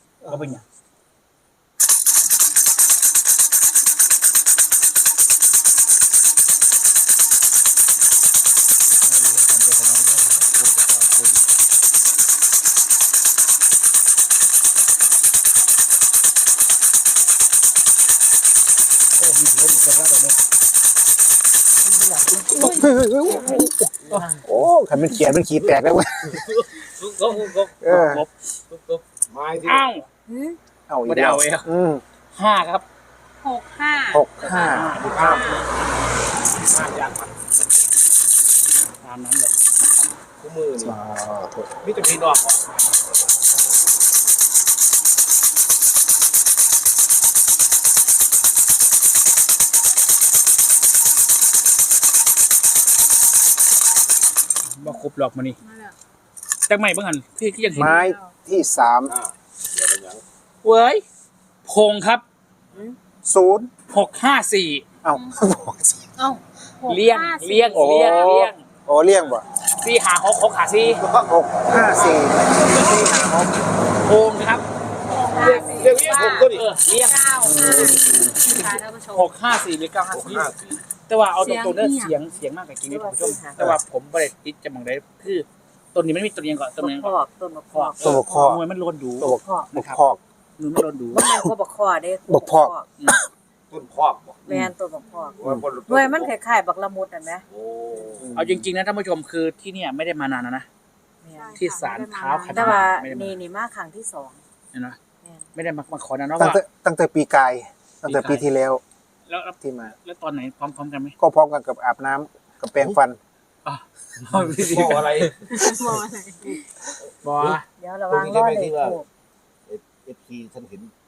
ว่าเป็นหยัง อ้มีล้นอีกแล้วเลยโอ้คันมันเขียนมันขีดแตกแล้วเว้ยทุกทุกทุกเออครบทุกทุกไม้ที่อ้าวหืมเอาอีไม่กได้แล้วเอาเองอืมห้าครับหกห้าหกห้าข้ามข้ามยางมันตามนั้นเลยคู่มือนี่สาธุมิตรพีนอก บ่ครบหรอกมานี่มาแล้วจักไม่เบิ่งหันที่ที่ยังเห็นไม้ที่สามอ่าเดี๋ยวเป็นยังเว้ยพงครับศูนย์หกห้าสี่เอ้าเอ้าหกเลี้ยงห้าสี่เลี้ยงโอ้เลี้ยงเลี้ยงโอ้เลี่ยงบ่สี่หาหกหกหาสี่หกห้าสี่พงนะครับหกห้าสี่เรื่องนี้ผมก็ดิเออเลี้ยงเก้าห้าค่ะท่านผู้ชมหกห้าสี่หรือเก้าห้าหกสี่ห้าสี่ แต่ว่าเอาตรงๆเด้อเสีเสียยงงเสียงมากกว่าจริงนี่ท่านผู้ชมแต่ว่าผมบ่ได้ติดจะมองได้คือต้นนี้มันมีต้นยังก่อนต้นบันึกงคอกต้นบักคอกตัวบกคอมวยมันโลนดูตัวบกคอกบกคอก หนูไม่โลนดูบ่แม่นพวกบักคอเด้บักคอก ต้นครอบบ่แม่นต้นบักคอกว่าคนหน่วยมันคล้ายๆบักละมุดนั่นแหมโอ้เอาจริงๆนะท่านผู้ชมคือที่เนี่ยไม่ได้มานานแล้วนะ แม่นที่ศาลเท้าขันแต่ว่าไม่ได้มานี่นี่มาครั้งที่สองเห็นไหมแม่นไม่ได้มามาขอนานเนาะตั้งว่า แต่ตั้งแต่ปีกาย ตั้งแต่ปีที่แล้ว แล้วแล้วที่มา แล้วตอนไหนพร้อมๆกันไหมก็พร้อมกันกับอาบน้ำกับแปรงฟันบอกอะไร มองอะไรบอเดี๋ยวระวังรอเลยถูก เอฟซีฉันเห็น